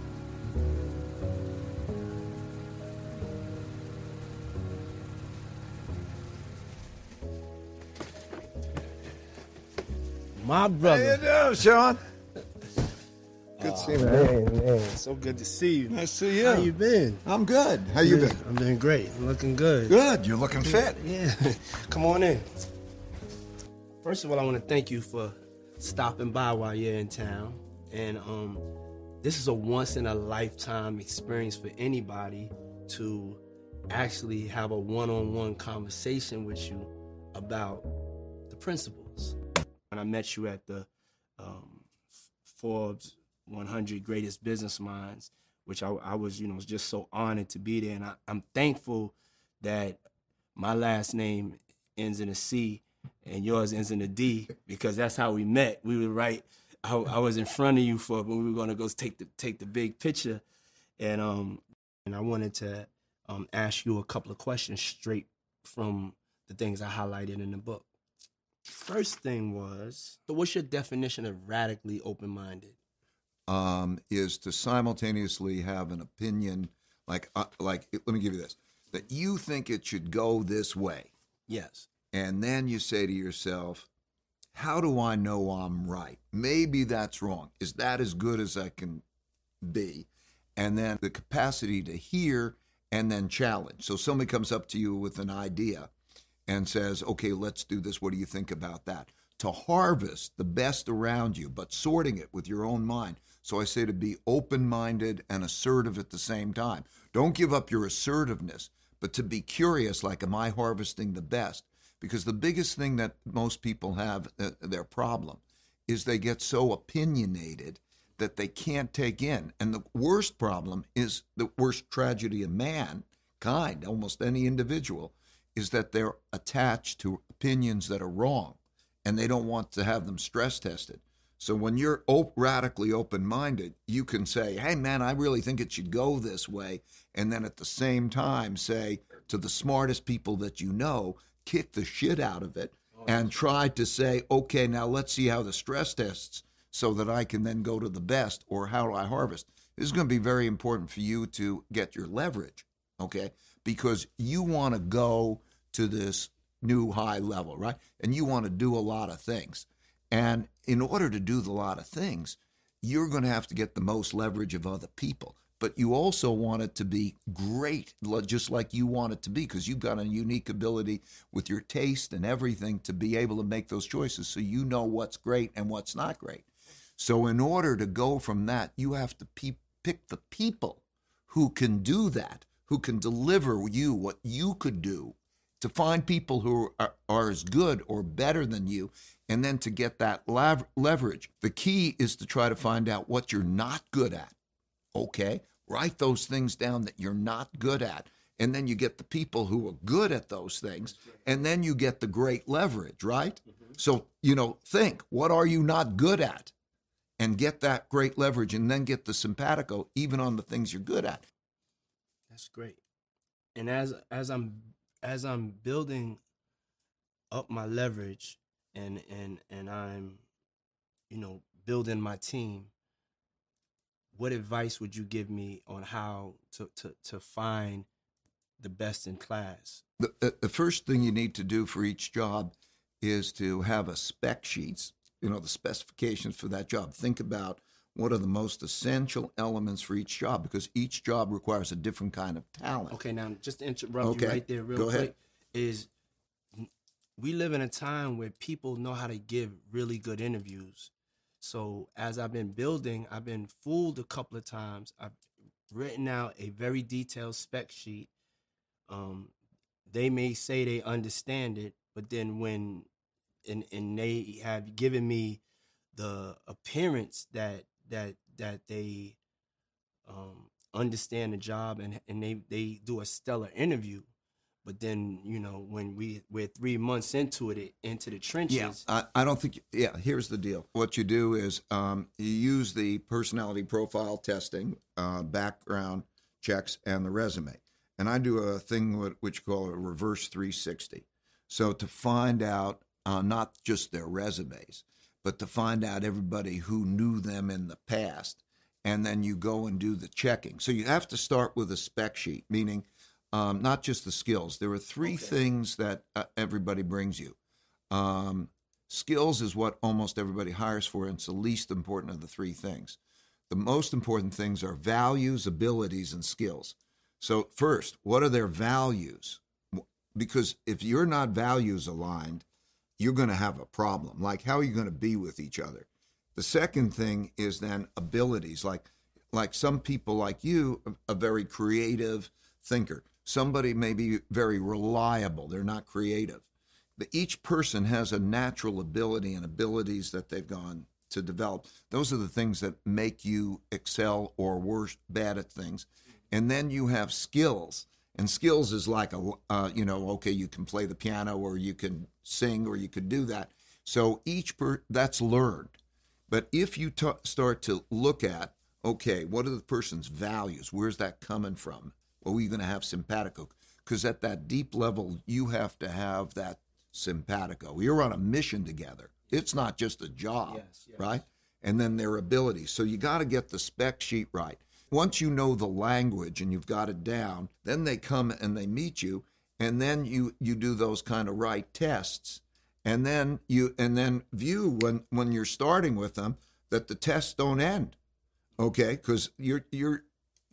My brother. How you doing, Sean? Good to see you, man. Man, man, so good to see you. Nice to see you. How you been? I'm good. How you been? I'm doing great. I'm looking good. Good. You're looking fit. Yeah. Come on in. First of all, I want to thank you for stopping by while you're in town. And um, this is a once in a lifetime experience for anybody to actually have a one on one conversation with you about the principles. When I met you at the um, Forbes 100 Greatest Business Minds, which I, I was, you know, just so honored to be there. And I, I'm thankful that my last name ends in a C and yours ends in a D because that's how we met. We were right. I, I was in front of you for when we were gonna go take the take the big picture, and um and I wanted to um ask you a couple of questions straight from the things I highlighted in the book. First thing was, so what's your definition of radically open minded? Um, is to simultaneously have an opinion, like, uh, like. Let me give you this: that you think it should go this way, Yes. and then you say to yourself, "How do I know I'm right? Maybe that's wrong. Is that as good as I can be?" And then the capacity to hear and then challenge. So somebody comes up to you with an idea and says, "Okay, let's do this. What do you think about that?" To harvest the best around you, but sorting it with your own mind. So I say to be open-minded and assertive at the same time. Don't give up your assertiveness, but to be curious like am I harvesting the best? Because the biggest thing that most people have uh, their problem is they get so opinionated that they can't take in. And the worst problem is the worst tragedy of mankind, almost any individual, is that they're attached to opinions that are wrong and they don't want to have them stress tested. So when you're op- radically open minded, you can say, hey, man, I really think it should go this way. And then at the same time, say to the smartest people that you know, kick the shit out of it and try to say, okay, now let's see how the stress tests so that I can then go to the best or how do I harvest. This is going to be very important for you to get your leverage, okay? Because you want to go to this new high level, right? And you want to do a lot of things. And in order to do the lot of things, you're going to have to get the most leverage of other people. But you also want it to be great, just like you want it to be, because you've got a unique ability with your taste and everything to be able to make those choices so you know what's great and what's not great. So, in order to go from that, you have to pe- pick the people who can do that, who can deliver you what you could do, to find people who are, are as good or better than you, and then to get that lav- leverage. The key is to try to find out what you're not good at. Okay? Write those things down that you're not good at. And then you get the people who are good at those things, and then you get the great leverage, right? Mm-hmm. So, you know, think what are you not good at? And get that great leverage, and then get the simpatico even on the things you're good at. That's great. And as as I'm as I'm building up my leverage and and and I'm you know building my team, what advice would you give me on how to to to find the best in class? The, the, first thing you need to do for each job is to have a spec sheets, you know, the specifications for that job. Think about what are the most essential elements for each job because each job requires a different kind of talent. Okay, now just to interrupt Okay, you right there, real go quick, ahead. is we live in a time where people know how to give really good interviews. So as I've been building, I've been fooled a couple of times. I've written out a very detailed spec sheet. Um, they may say they understand it, but then when and and they have given me the appearance that that that they um, understand the job and and they they do a stellar interview, but then you know when we we're three months into it into the trenches. Yeah, I, I don't think. Yeah, here's the deal. What you do is um, you use the personality profile testing, uh, background checks, and the resume. And I do a thing what, which you call a reverse 360. So to find out uh, not just their resumes, but to find out everybody who knew them in the past, and then you go and do the checking. So you have to start with a spec sheet, meaning um, not just the skills. There are three Okay. things that uh, everybody brings you. Um, skills is what almost everybody hires for, and it's the least important of the three things. The most important things are values, abilities, and skills. So, first, what are their values? Because if you're not values aligned, you're going to have a problem. Like, how are you going to be with each other? The second thing is then abilities. Like, like some people like you, a a very creative thinker. Somebody may be very reliable. They're not creative. But each person has a natural ability and abilities that they've gone to develop. Those are the things that make you excel or worse, bad at things. And then you have skills. And skills is like a, uh, you know, okay, you can play the piano or you can sing or you could do that. So each per that's learned. But if you t- start to look at, okay, what are the person's values? Where's that coming from? Are we going to have simpatico? Because at that deep level, you have to have that simpatico. You're on a mission together. It's not just a job, Yes, yes. right? And then their abilities. So you got to get the spec sheet right. Once you know the language and you've got it down, then they come and they meet you, and then you you do those kind of right tests. And then you and then view when when you're starting with them that the tests don't end okay? Because you're you're